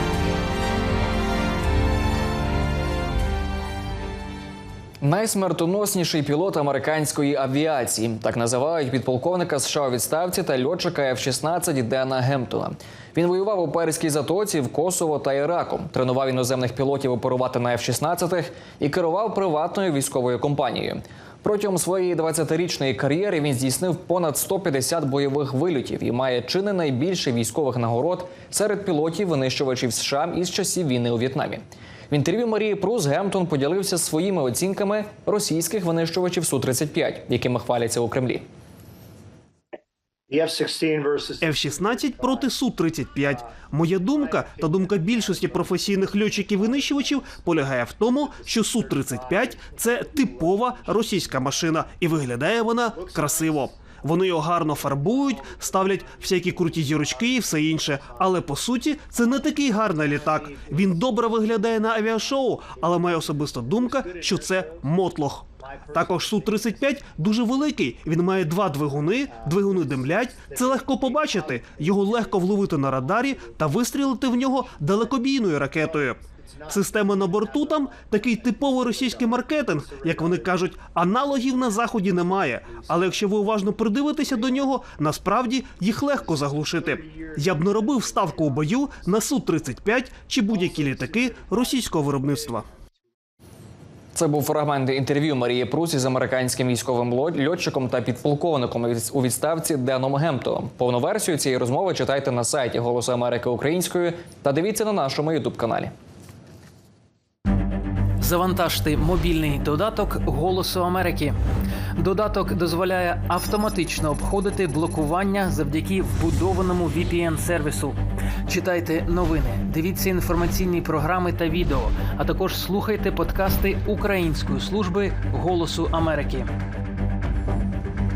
Найсмертоносніший пілот американської авіації так називають підполковника США у відставці та льотчика F-16 Дена Гемптона. Він воював у Перській затоці в Косово та Іраку. Тренував іноземних пілотів оперувати на F-16 і керував приватною військовою компанією. Протягом своєї 20-річної кар'єри він здійснив понад 150 бойових вильотів і має чи не найбільше військових нагород серед пілотів винищувачів США із часів війни у В'єтнамі. В інтерв'ю Марії Прус Гемптон поділився своїми оцінками російських винищувачів су 35 якими хваляться у Кремлі. The F-16 versus F-16 проти Су-35. Моя думка та думка більшості професійних льотчиків-винищувачів полягає в тому, що Су-35 – це типова російська машина, і виглядає вона красиво. Вони його гарно фарбують, ставлять всякі круті зірочки і все інше. Але по суті, це не такий гарний літак. Він добре виглядає на авіашоу, але моя особиста думка, що це мотлох. Також Су-35 дуже великий. Він має два двигуни, двигуни димлять. Це легко побачити. Його легко вловити на радарі та вистрілити в нього далекобійною ракетою. Система на борту там такий типовий російський маркетинг, як вони кажуть, аналогів на заході немає. Але якщо ви уважно придивитеся до нього, насправді їх легко заглушити. Я б не робив ставку у бою на Су-35 чи будь-які літаки російського виробництва. Це був фрагмент інтерв'ю Марії Прус із американським військовим льотчиком та підполковником у відставці Деном Гемптоном. Повну версію цієї розмови читайте на сайті Голосу Америки українською та дивіться на нашому Ютуб каналі. Завантажте мобільний додаток Голосу Америки. Додаток дозволяє автоматично обходити блокування завдяки вбудованому VPN-сервісу. Читайте новини, дивіться інформаційні програми та відео, а також слухайте подкасти Української служби Голосу Америки.